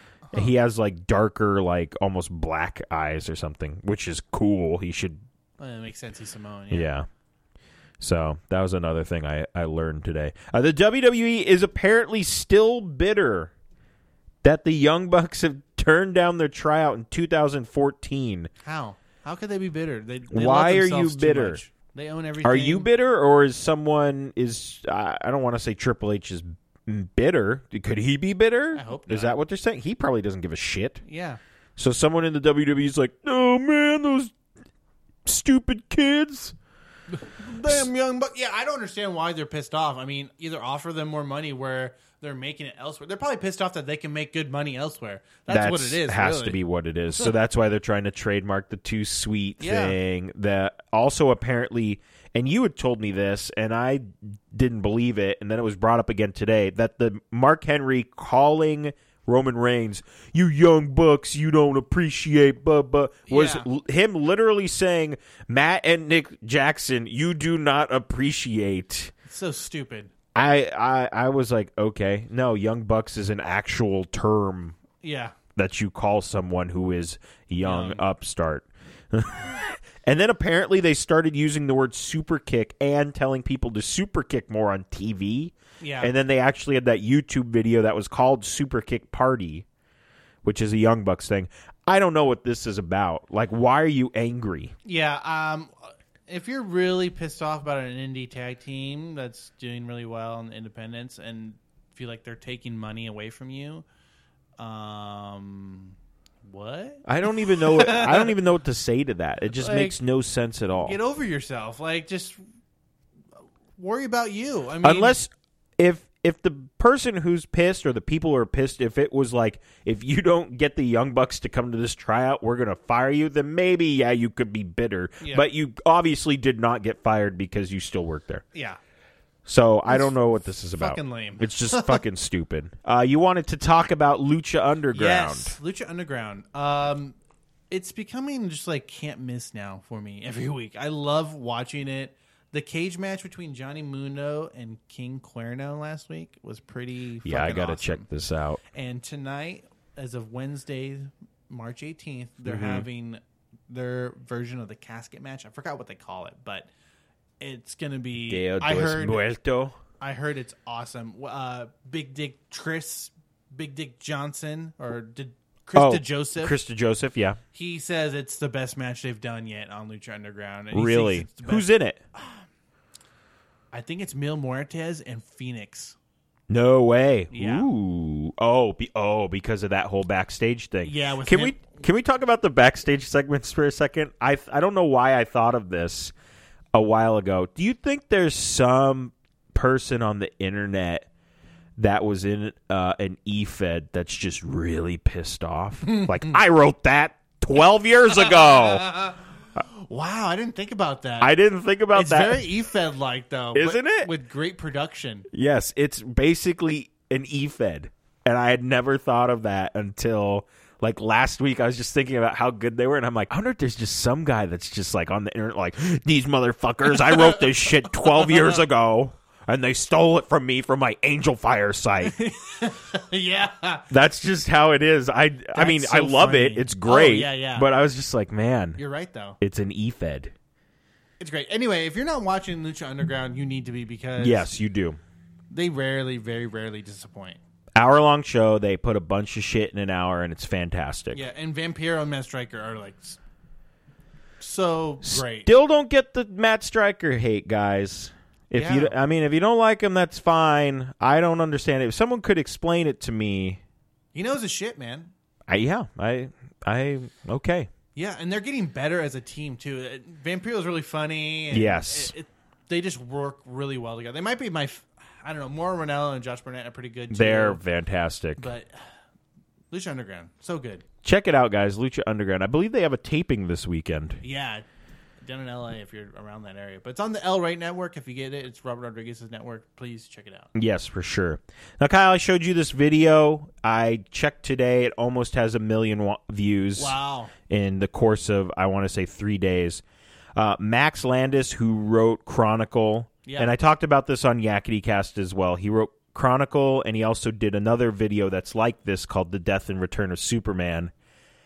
And He has like darker, like almost black eyes or something, which is cool. He should, Well, that makes sense. He's Samoan. yeah. So that was another thing I I learned today. Uh, the WWE is apparently still bitter that the Young Bucks have turned down their tryout in 2014. How? How could they be bitter? They, they love Why are themselves you too bitter? much. They own everything. Are you bitter, or is someone is? I I don't want to say Triple H is bitter. Could he be bitter? I hope Is not. that what they're saying? He probably doesn't give a shit. Yeah. So someone in the WWE is like, "Oh man, those stupid kids." Damn young buck. Yeah, I don't understand why they're pissed off. I mean, either offer them more money where they're making it elsewhere. They're probably pissed off that they can make good money elsewhere. That's, what it is. Has really. to be what it is. So that's why they're trying to trademark the too sweet Yeah. thing. That also apparently, and you had told me this, and I didn't believe it, and then it was brought up again today that the Mark Henry calling Roman Reigns, "You young bucks, you don't appreciate," blah blah, was Yeah. l- him literally saying, "Matt and Nick Jackson, you do not appreciate." It's so stupid. I, I I was like, okay, no, young bucks is an actual term Yeah. that you call someone who is young upstart. and then apparently they started using the word super kick and telling people to super kick more on TV. Yeah. And then they actually had that YouTube video that was called Super Kick Party, which is a Young Bucks thing. I don't know what this is about. Like, why are you angry? Yeah. Um, if you're really pissed off about an indie tag team that's doing really well on independence and feel like they're taking money away from you, um, what? I don't even know. What, I don't even know what to say to that. It just Like, makes no sense at all. Get over yourself. Like, just worry about you. I mean, unless if if the person who's pissed or the people who are pissed if it was like if you don't get the young bucks to come to this tryout we're going to fire you then maybe yeah you could be bitter Yeah. but you obviously did not get fired because you still work there yeah. so i don't know what this is about fucking lame. it's just fucking stupid uh, you wanted to talk about lucha underground Yes, Lucha Underground. Um, it's becoming just like can't miss now for me every week. I love watching it. The cage match between Johnny Mundo and King Cuerno last week was pretty. yeah i fucking gotta awesome. check this out And tonight, as of Wednesday, March 18th, they're Mm-hmm. having their version of the casket match. I forgot what they call it, but it's gonna be. I heard. muerto I heard it's awesome. W- Uh, Big Dick Chris, Big Dick Johnson, or did Chris oh, Joseph? krista joseph yeah He says it's the best match they've done yet on Lucha Underground. and he really thinks it's the best. who's in it I think it's Mil Muertes and Phoenix. No way. Yeah. Ooh. Oh, be, oh, because of that whole backstage thing. Yeah, with can him- we can we talk about the backstage segments for a second? I th- I don't know why I thought of this a while ago. Do you think there's some person on the internet that was in uh, an e-fed that's just really pissed off? like I wrote that 12 years ago. Wow, I didn't think about that. I didn't think about it's that. very E EFED like though, Isn't but it? With great production. Yes, it's basically an e-fed. And I had never thought of that until like last week. I was just thinking about how good they were, and I'm like, I wonder if there's just some guy that's just like on the internet, like these motherfuckers. I wrote this shit 12 years ago, and they stole it from me from my Angel Fire site. yeah, That's just how it is. I I mean, That's I so love it. funny. It's great. Oh, yeah, yeah. But I was just like, man, you're right though. it's an e-fed. It's great. Anyway, if you're not watching Lucha Underground, you need to be because Yes, you do. they rarely, very rarely disappoint. Hour long show. They put a bunch of shit in an hour, and it's fantastic. Yeah, and Vampiro and Matt Striker are like s- so great. Still don't get the Matt Striker hate, guys. If you, Yeah. I mean, if you don't like him, that's fine. I don't understand it. If someone could explain it to me, he knows his shit, man. I, yeah, I, I, okay. Yeah, and they're getting better as a team too. Uh, Vampiro's really funny. and Yes. it- it- they just work really well together. They might be my, f- I don't know, Maura Ranello and Josh Burnett are pretty good. Too, They're fantastic. but Lucha Underground, so good. Check it out, guys. Lucha Underground. I believe they have a taping this weekend. Yeah, down in LA if you're around that area. But it's on the L Right Network. If you get it, it's Robert Rodriguez's network. Please check it out. Yes, for sure. Now, Kyle, I showed you this video. I checked today; it almost has a million wa- views. Wow. in the course of I want to say three days. Uh, Max Landis, who wrote Chronicle, Yeah. And I talked about this on Yakety Cast as well. He wrote Chronicle, and he also did another video that's like this called "The Death and Return of Superman."